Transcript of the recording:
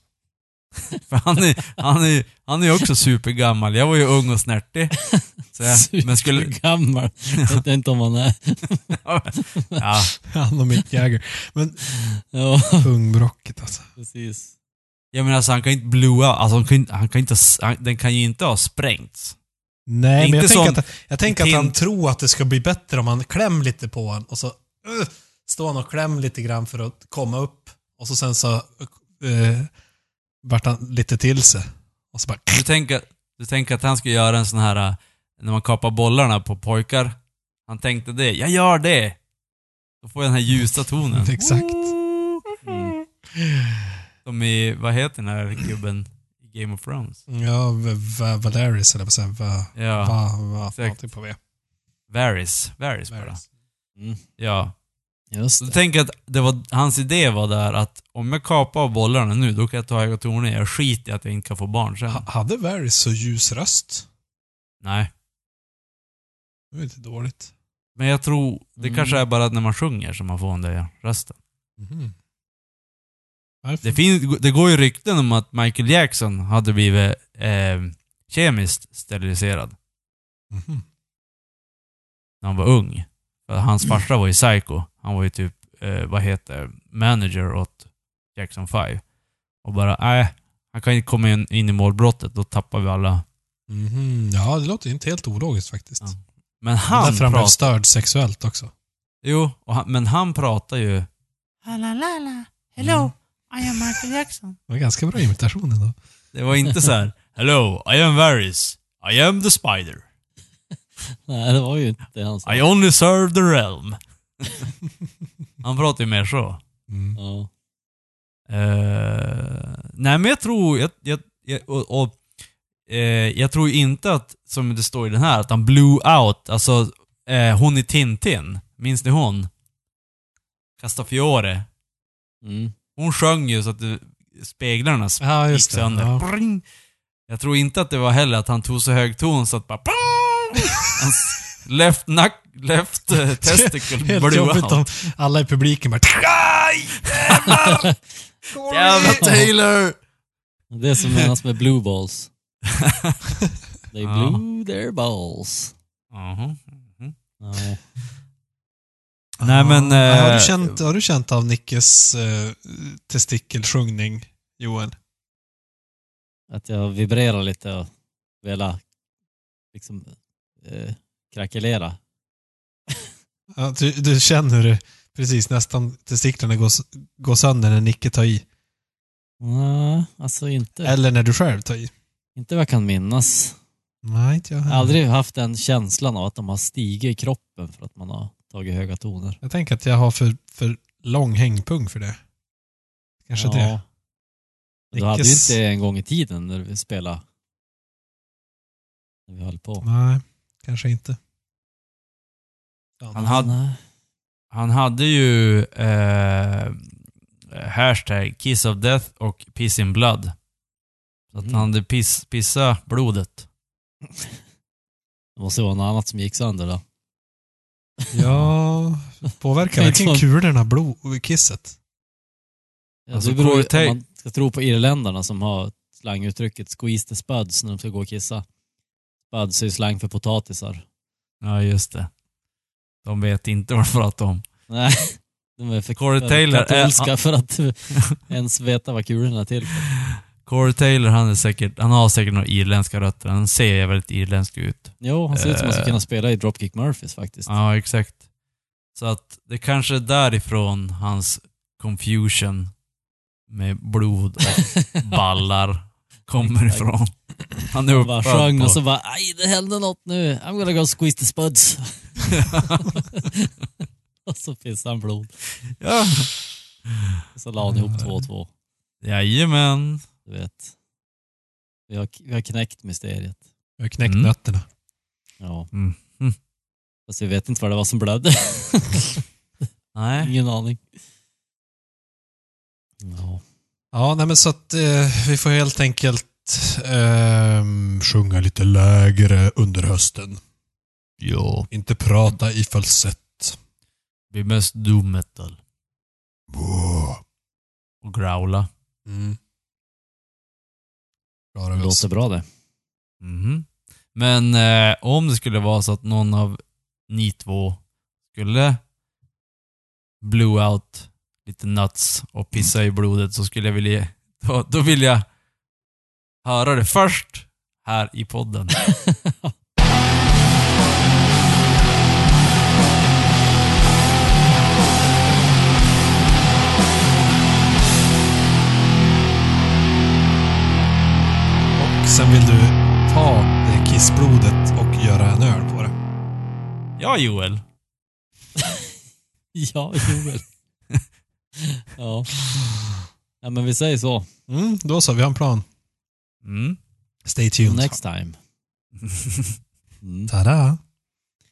För han är, han är, han är också supergammal. Jag var ju ung och snärtig. Så jag, men skulle, Supergammal. Jag vet inte om man är... Ja, Han och Mick Jagger. Ja, Pungbrocket alltså. precis. jag menar alltså han kan inte blåa, alltså han kan, inte- han kan inte, han, den kan ju inte ha sprängts. Nej, Inte men jag sån- tänker, att, jag tänker att han Tin- tror att det ska bli bättre om han kläm lite på han och så uh, står han och kläm lite grann för att komma upp och så sen så uh, vart han lite till sig. Och så bara... Du tänker, du tänker att han ska göra en sån här, äh, när man kapar bollarna på pojkar. Han tänkte det, jag gör det! Då får jag den här ljusa tonen. Exakt. Mm. Som i, vad heter den här gubben i Game of Thrones? Ja, v- v- Valeris eller vad säger jag? Ja, Va, va, exakt. någonting på V. Varys. Varys bara. Varys. Mm. Ja. Så Just det. tänk att det var, hans idé var där att om jag kapar bollarna nu, då kan jag ta höga toner. Jag skiter i att jag inte kan få barn sen. Ha, hade Varys så ljus röst? Nej. Det var inte dåligt. Men jag tror, det Mm. kanske är bara när man sjunger som man får den där rösten. Mhm. Varför? Det, finns, det går ju rykten om att Michael Jackson hade blivit eh, kemiskt steriliserad Mhm. när han var ung. För hans farsa var ju psycho. Han var ju typ, eh, vad heter det, manager åt Jackson 5. Och bara, nej, han kan inte komma in, in i målbrottet. Då tappar vi alla Mhm. Ja, det låter inte helt ologiskt faktiskt. Ja. Men han Därför han blev pratar... störd sexuellt också. Jo, och han, men han pratar ju... Hello, I am Michael Jackson. Det var ganska bra imitation ändå. Det var inte så här. Hello, I am Varys. I am the spider. Nej, det var ju inte hans. I only serve the realm. han pratar ju mer så. Mm. Ja. Eh, nej men jag tror, jag, jag, jag, och, och, eh, jag tror ju inte att, som det står i den här, att han blew out, alltså eh, hon i Tintin, minns ni hon? Castafiore. Mm. Hon sjöng ju så att det, speglarna sp- Ja, gick just det. sönder. Ja. Pring! Jag tror inte att det var heller att han tog så hög ton så att bara pring! Hans left nack, left eh, testicle Helt blew jobbigt out. om alla i publiken bara... Aj! Jävlar! Jävla Taylor! Det är som menas med blue balls. They Ja. blew their balls. Jaha. mhm. Ja. Nej men... Ja, har, du eh, känt, har du känt av Nickes eh, testikelsjungning, Joel? Att jag vibrerar lite och velar liksom eh, krackelera. Ja, du, du känner hur det precis nästan testiklarna går, s- går sönder när Nicke tar i. Nej, alltså inte, Eller när du själv tar i. inte vad jag kan minnas. Nej, inte jag Jag heller. har aldrig haft den känslan av att de har stigit i kroppen för att man har tagit höga toner. Jag tänker att jag har för, för lång hängpung för det. Kanske Ja. det. Men Du hade ju Nickes- inte en gång i tiden när vi spelade. När vi höll på. Nej, kanske inte. Han hade- Nej. Han hade ju eh, hashtag Kiss of Death och Piss in Blood. Så att Mm. han hade piss, pissa blodet. Det måste vara något annat som gick sönder då. Ja, påverkar Det är verkligen sånt. kulorna blod, kisset? Ja, Alltså, det beror ju Corey om man ska tro på irländarna som har slanguttrycket “squeeze the spuds” när de ska gå och kissa. Spuds är ju slang för potatisar. Ja, just det. De vet inte vad de pratar om. Nej, de är för Corey för Taylor är- katolska för att ens veta vad kulorna är till för. Corey Taylor, han, är säkert, han har säkert några irländska rötter. Han ser väldigt irländsk ut. Jo, han ser ut som att han Eh. skulle kunna spela i Dropkick Murphys faktiskt. Ja, exakt. Så att det kanske är därifrån hans confusion med blod och ballar kommer Exakt. ifrån. Han är Han bara uppfödd sjöng på- och så bara “Aj, det hände något nu. I'm gonna go squeeze the spuds”. och så pissade han blod. Ja. Och så la han Eh. ihop två och två. Jajamän. Du vet. Vi har, vi har knäckt mysteriet. Jag har knäckt Mm. nötterna. Ja. Mm. Fast vi vet inte vad det var som blödde. Nej. Ingen aning. Ja. Ja, nej men så att eh, vi får helt enkelt ehm, sjunga lite lägre under hösten. Ja. Inte prata i falsett. Vi är mest doom metal. Wow. Och growla. Mm. Klarar Det vi oss. låter bra det. Mhm. Men eh, om det skulle vara så att någon av ni två skulle blow out lite nuts och pissa i blodet så skulle jag vilja... Då, då vill jag höra det först här i podden. Och sen vill du ta det kissblodet och göra en öl på det. Ja, Joel. Ja, Joel. ja. ja, men vi säger så. Mm, då så, vi har en plan. Mm. Stay tuned. Next time. Mm. Ta-da!